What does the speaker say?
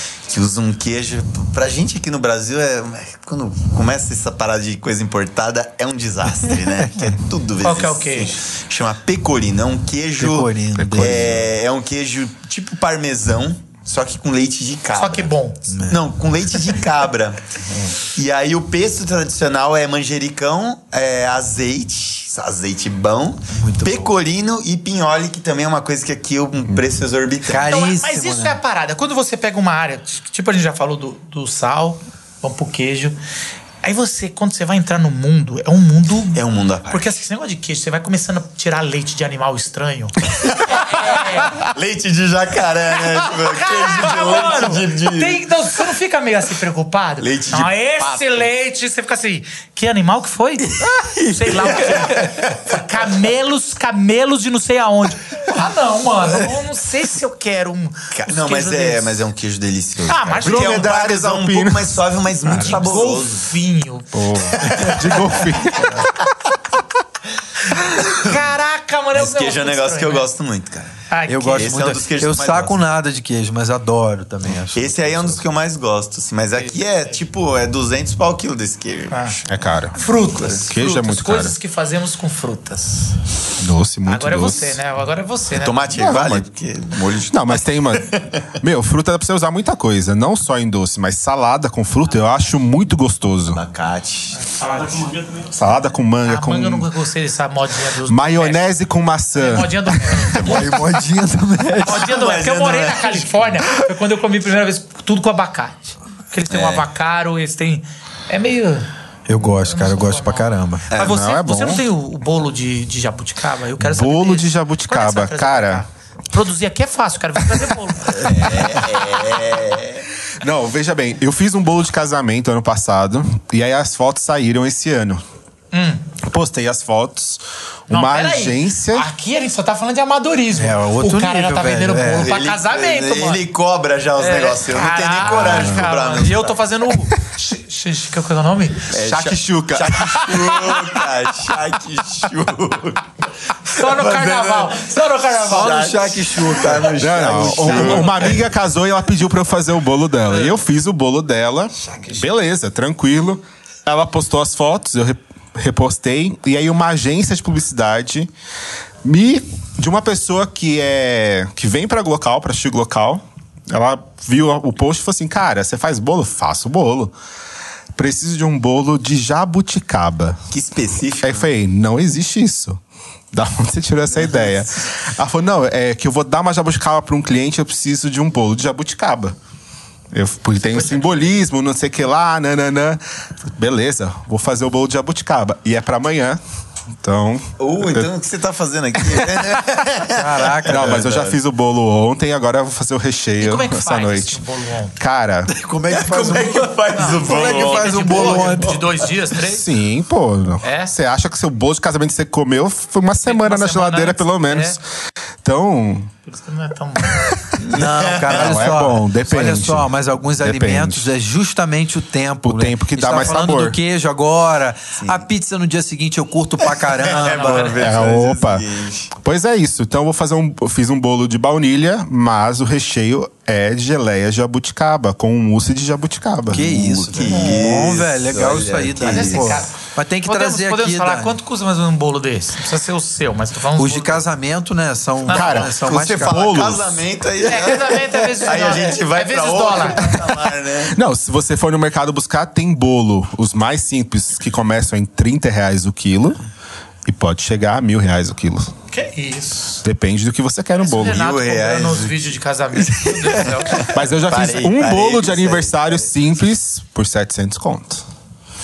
que usa um queijo. Pra gente aqui no Brasil, é, é- quando começa essa parada de coisa importada, é um desastre, né? Que é tudo Qual vezes que é o queijo? assim. Chama pecorino. É um queijo. Pecorino, É, é um queijo tipo parmesão, só que com leite de cabra. Só que bom. É. Não, com leite de cabra. e aí o pesto tradicional é manjericão, é azeite, azeite bom, Muito bom. pecorino e pinhole, que também é uma coisa que aqui é um preço exorbitante. Cara, Então, é- Caríssimo, mas isso né? é a parada. Quando você pega uma área, tipo a gente já falou do, do sal, vamos pro queijo. Aí você, quando você vai entrar no mundo, é um mundo. É um mundo à parte. Porque assim, esse negócio de queijo, você vai começando a tirar leite de animal estranho. Leite de jacaré, né? Tipo, Caraca, É, queijo de leite de... de... Tem- não, você não fica meio assim preocupado? Leite de não, esse pato. leite, você fica assim, que animal que foi? sei lá o que. Camelos, camelos de não sei aonde. Ah, não, mano, eu não sei se eu quero um. Cara, uns Não, mas queijos é, desses. mas é um queijo delicioso. Ah, cara. mas Porque é um dromedários parmesão um alpinos. pouco mais suave, mas muito saboroso. Golfinho. De golfinho. Caraca, mano, Esse queijo é um negócio né? que eu gosto muito, cara. Eu gosto Esse é um muito. dos queijos eu que eu mais saco gosto. nada de queijo, mas adoro também. Acho. Esse aí é um dos que eu mais gosto, assim. Mas aqui é, tipo, é 200 pau o quilo desse queijo. Ah. eu acho. É caro. Frutas. Queijo é frutas, muito caro. Coisas que fazemos com frutas. Doce, muito Agora doce. é você, né? Agora é você, né? Tomate Não, vale, mas- porque molho de Não, mas tem uma. Meu, fruta dá pra você usar muita coisa. Não só em doce, mas salada com fruta eu acho muito gostoso. abacate. Salada com manga, A com. Ah, manga eu não É, gostei dessa modinha dos. Maionese com maçã. Modinha do. Aí, modinha também. Modinha É do. Porque eu morei na Califórnia, foi quando eu comi a primeira vez tudo com abacate. Porque eles têm um avacaro, eles têm. É meio. Eu gosto, cara. Eu gosto pra caramba. Mas você não, é você bom. não tem o, o bolo de, de jabuticaba? Eu quero saber. Bolo desse. de jabuticaba, Quando é que você vai trazer cara. pra cá? Produzir aqui é fácil, cara. Vou trazer bolo. Não, veja bem, eu fiz um bolo de casamento ano passado e aí as fotos saíram esse ano. Postei as fotos, Hum. Não, uma peraí. agência. Aqui a gente só tá falando de amadorismo. É, outro o cara já nível, tá velho, vendendo é. bolo pra casamento, ele, mano. Ele cobra já os É, negócios. Eu não tenho nem caraca, coragem de né? cobrar, É, mano. meu. E eu tô fazendo. o- X- X- Que é o nome? Shakshuka. Shakshuka, shakshuka. Só no Fazendo- carnaval. Só no carnaval. Só no Shakshuka, no Não, não, um- uma amiga casou e ela pediu pra eu fazer o bolo dela. E eu fiz o bolo dela. Beleza, tranquilo. Ela postou as fotos, eu re- repostei. E aí uma agência de publicidade me de uma pessoa que é que vem pra local, pra Chico local. Ela viu o post e falou assim: "Cara, você faz bolo? Faço bolo. Preciso de um bolo de jabuticaba." Que específico. Aí eu falei, não existe isso. Da onde você tirou essa ideia? Ela falou, não, é que eu vou dar uma jabuticaba para um cliente, eu preciso de um bolo de jabuticaba. Eu, porque tem um é. simbolismo, não sei o que lá, nananã. Beleza, vou fazer o bolo de jabuticaba. E é para amanhã. Então. Uh, então é o que você tá fazendo aqui? Caraca, Não, mas eu já fiz o bolo ontem, agora eu vou fazer o E recheio como é que essa faz noite. esse bolo ontem? Cara, Como é que faz Como um... é que faz o Como é bolo? que faz De um bolo ontem? De dois dias, três? Sim, pô. É? Você acha que seu bolo de casamento que você comeu foi uma semana na semana geladeira, antes, é. pelo menos. Então, Por isso que não é tão bom. Não, cara, Não, olha é só. bom, depende. Olha só, mas alguns Depende. alimentos é justamente o tempo. O né? tempo que A gente dá tá mais falando sabor. do queijo agora. A pizza no dia seguinte eu curto pra Ah, caramba. É, opa. Pois é isso. Então eu vou fazer um, eu fiz um bolo de baunilha, mas o recheio é de geleia de jabuticaba com mousse de jabuticaba. que isso, Que que bom, isso, velho. Legal olha, isso aí, que Dani. isso. pô. Mas tem que podemos trazer podemos aqui. falar Dani. quanto custa mais ou menos um bolo desse? Não precisa ser o seu, mas tô falando. um Os de bolo- casamento, né? São, Cara, são mais Você caros. fala bolos. casamento aí. né? É, casamento é vezes Aí a dólar. gente vai é vezes pra outro dólar. patamar, né? Não, se você for no mercado buscar, tem bolo. Os mais simples, que começam em 30 reais o quilo. E pode chegar a mil reais o quilo. Que isso? Depende do que você quer no Esse bolo. Renato Mil reais. comprando os vídeos de casamento. Meu Deus do céu. Mas eu já fiz Parei, um parei bolo disso de aí, parei. aniversário simples por 700 conto.